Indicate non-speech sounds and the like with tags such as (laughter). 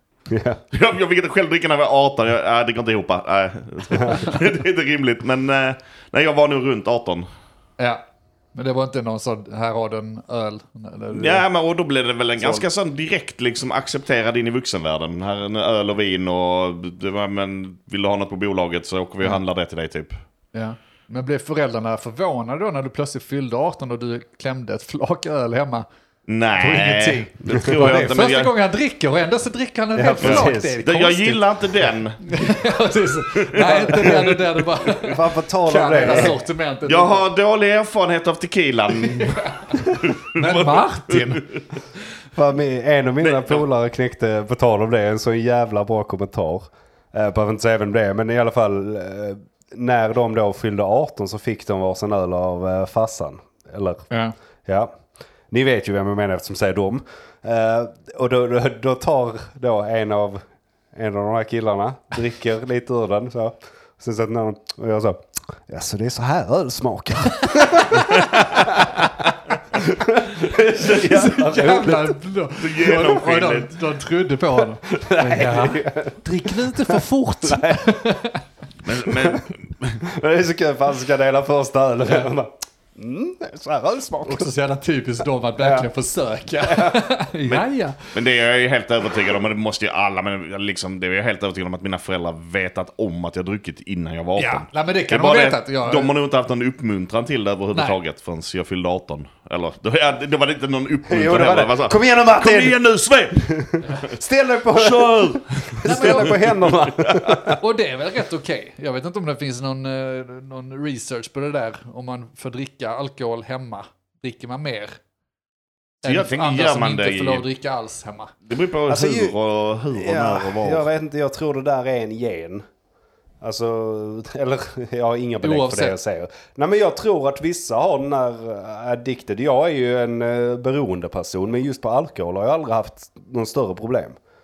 Ja. Jag, jag fick inte själv dricka när jag var 18. Jag, nej, det går inte ihop. här. Nej. (laughs) det är inte rimligt. Men eh, nej, jag var nog runt 18. Ja, men det var inte någon sån, här har du en öl. Eller- Ja, men och då blev det väl en ganska sån direkt liksom accepterad in i vuxenvärlden. Här är en öl och vin och det var, men vill du ha något på bolaget så åker vi och handlar det till dig typ. Ja. Men blev föräldrarna förvånade då när du plötsligt fyllde 18 och du klämde ett flak öl hemma? Nej, ingenting. det tror jag inte. Första Men jag, gången han dricker och ändå så dricker han en Ja, helt flak. precis. Det det- är jag (laughs) konstigt. gillar inte (laughs) den. Precis. Nej, inte den och den. (laughs) Det bara Fan, på tal om kan hela det. sortimentet. Jag har dålig erfarenhet av tequilan. Men Martin, Fan, min- En av mina polare knäckte, på tal om det, en så jävla bra kommentar. Eh, Behöver inte säga vem det är, men i alla fall. eh, När de då fyllde 18 så fick de varsin öl av eh, farsan. Eller, ja. ja. Ni vet ju vem jag menar eftersom jag säger dem. Eh, Och då, då, då tar då en av, en av de här killarna, dricker lite ur den så. Sen satt någon och jag så. Ja, så det är så här öl smakar. Jävla blå. genomskinligt. Oj, de, de trodde på honom. Ja. Drick lite för fort. (laughs) Men, men Men det är så kul för han ska dela första ölen. Och bara, Mm, så här ölsmak. Också så jävla typiskt dem att verkligen försöka. (laughs) ja, ja. Men det är jag ju helt övertygad om, och det måste ju alla, men jag liksom, det är jag helt övertygad om att mina föräldrar vetat om att jag druckit innan jag var 18. Ja, nej, men det kan är de ha bara vetat. Jag- De har nog inte haft någon uppmuntran till det överhuvudtaget förrän jag fyllde 18. Eller, (laughs) då, ja, det var inte någon uppmuntran Jo, det var heller. det. så här, Kom igen nu Martin! Kom igen nu Sve! Ställ dig på, Kör! ställ dig på händerna. Och det är väl rätt okej. Jag vet inte om det finns någon, eh, någon research på det där. Om man får dricka alkohol hemma, dricker man mer? Så jag tänker, andra gör som man inte det får i- lov att dricka alls hemma. Det beror på Alltså, ju- hur och hur och Ja, när och jag var. vet inte, jag tror det där är en gen. Alltså, (laughs) eller jag har inga belägg för Oavsett. det jag säger. Nej men jag tror att vissa har den där eh, addicted. Jag är ju en eh, beroendeperson, men just på alkohol har jag aldrig haft någon större (laughs) problem.